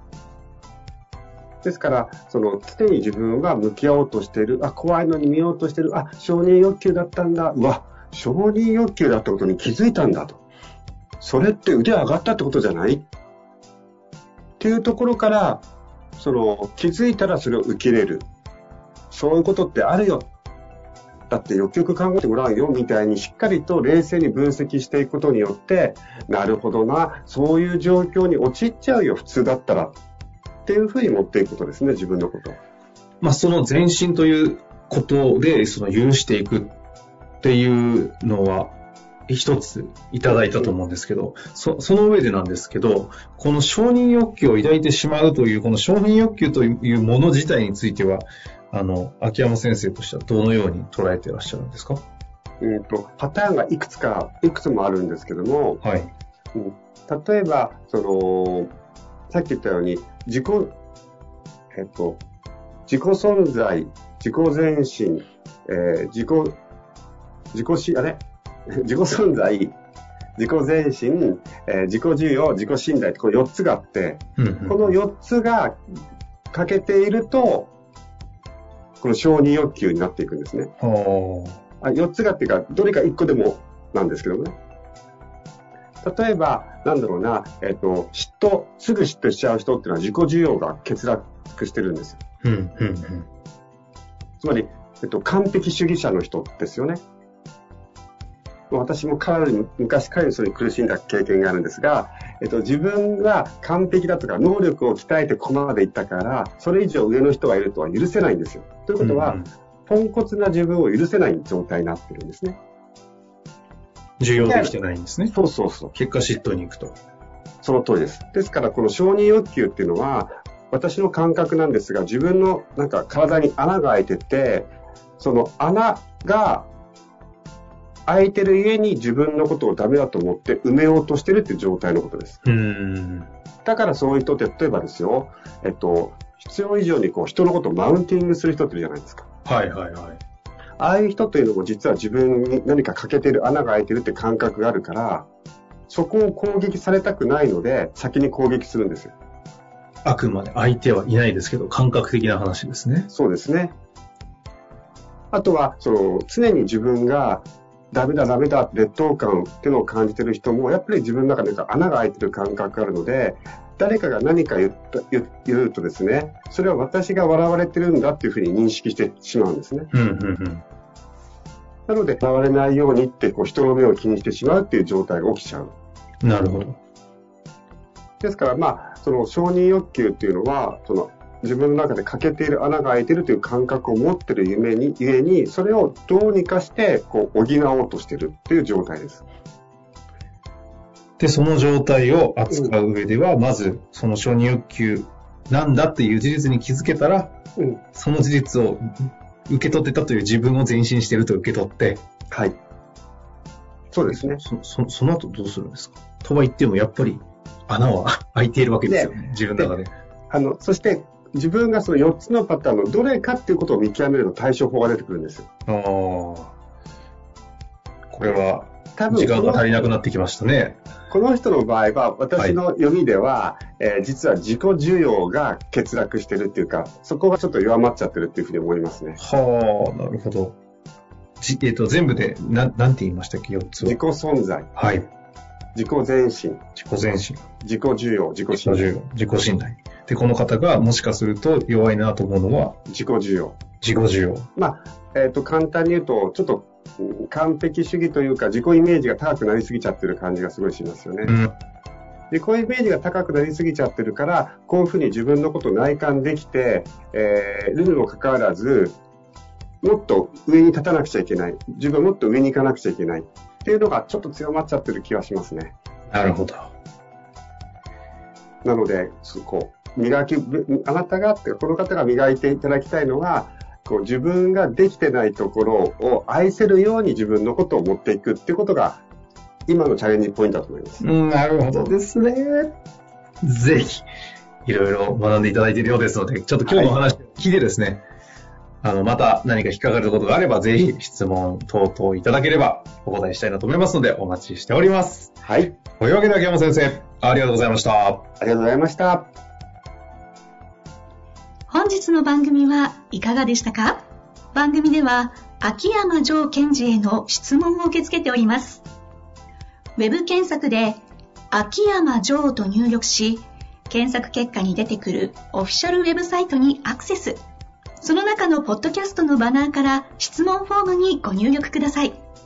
ですから、その常に自分は向き合おうとしている、あ、怖いのに見ようとしている、あ、承認欲求だったんだ、うわ、承認欲求だったことに気づいたんだと。それって腕上がったってことじゃないっていうところから、その気づいたらそれを受け入れる。そういうことってあるよ。だってよくよく考えてごらんよみたいにしっかりと冷静に分析していくことによって、なるほどな、そういう状況に陥っちゃうよ、普通だったら。っていうふうに持っていくことですね、自分のことを。まあ、その前進ということで、その許していくっていうのは、一ついただいたと思うんですけど、そその上でなんですけど、この承認欲求を抱いてしまうという、この承認欲求というもの自体については、あの、秋山先生としてはどのように捉えてらっしゃるんですかうんと、パターンがいくつか、いくつもあるんですけども、はい。例えば、その、さっき言ったように、自己、えっと、自己存在、自己前進、えー自己、自己し、あれ 自己存在、自己前進、えー自己需要、自己信頼って、この4つがあって、うん、この4つが欠けていると、この承認欲求になっていくんですね。の、あ4つがっていうか、どれか1個でもなんですけどね。例えば、なんだろうな、えっ、と、嫉妬、すぐ嫉妬しちゃう人っていうのは自己需要が欠落してるんですよ。うん、うん、うん。つまり、えっと、完璧主義者の人ですよね。私もかなり昔からそれに苦しんだ経験があるんですが、えっと、自分が完璧だとか能力を鍛えてここまでいったから、それ以上上の人がいるとは許せないんですよ。ということは、うんうんポンコツな自分を許せない状態になってるんですね。重要できてないんですね。そうそうそう。結果嫉妬に行くと。その通りです。ですから、この承認欲求っていうのは、私の感覚なんですが、自分のなんか体に穴が開いてて、その穴が開いてるゆえに自分のことをダメだと思って埋めようとしてるっていう状態のことです。うん。だからそういう人って、例えばですよ、えっと、必要以上にこう人のことをマウンティングする人っているじゃないですか。はいはいはい。ああいう人というのも実は自分に何か欠けてる穴が開いてるって感覚があるから、そこを攻撃されたくないので、先に攻撃するんですよ。あくまで相手はいないですけど、感覚的な話ですね。そうですね。あとは、その、常に自分が、ダメだ、ダメだ、劣等感っていうのを感じてる人も、やっぱり自分の中でなんか穴が開いてる感覚があるので、誰かが何か言った言言うとですね、それは私が笑われてるんだっていうふうに認識してしまうんですね。うんうんなので、笑われないようにって、こう、人の目を気にしてしまうっていう状態が起きちゃう。うん。なるほど。ですから、まあ、その承認欲求っていうのは、その自分の中で欠けている穴が開いているという感覚を持っている夢に、ゆえに、それをどうにかして、こう、補おうとしているっていう状態です。で、その状態を扱う上では、まず、その承認欲求なんだっていう事実に気づけたら、うん。その事実を受け取ってたという自分を前進していると受け取って、はい。そうですね。そそその後どうするんですかとは言っても、やっぱり穴は開いているわけですよね、自分の中で。あの、そして、自分がその4つのパターンのどれかっていうことを見極めると対処法が出てくるんですよ。ああ。これは、多分時間が足りなくなってきましたね。この人の場合は、私の読みでは、えー実は自己需要が欠落してるっていうか、そこがちょっと弱まっちゃってるっていうふうに思いますね。はあ、なるほど。じえっ、と、全部で、なん、なんて言いましたっけ、4つは自己。存在、はい。自己前進、自己前進、自己需要、自己自己信重頼、要、自己信頼。で、この方がもしかすると弱いなと思うのは、自己需要。自己需要。まあ、えっ、と、簡単に言うと、ちょっとうん完璧主義というか、自己イメージが高くなりすぎちゃってる感じがすごいしますよね。うん。自己イメージが高くなりすぎちゃってるから、こういうふうに自分のことを内観できて、えー、るにもかかわらず、もっと上に立たなくちゃいけない。自分はもっと上に行かなくちゃいけない。っていうのがちょっと強まっちゃってる気はしますね。なるほど。なので、そうこう、磨き、ぶあなたがって、この方が磨いていただきたいのが、こう自分ができてないところを愛せるように自分のことを持っていくっていうことが、今のチャレンジポイントだと思います。うん、なるほどですね。ぜひ、いろいろ学んでいただいているようですので、ちょっと今日のお話を聞いてですね、あの、また何か引っかかることがあれば、ぜひ質問等々いただければお答えしたいなと思いますので、お待ちしております。はい。というわけで、秋山先生、ありがとうございました。ありがとうございました。本日の番組はいかがでしたか番組では秋山城賢治への質問を受け付けております。ウェブ検索で秋山城と入力し、検索結果に出てくるオフィシャルウェブサイトにアクセス。その中のポッドキャストのバナーから質問フォームにご入力ください。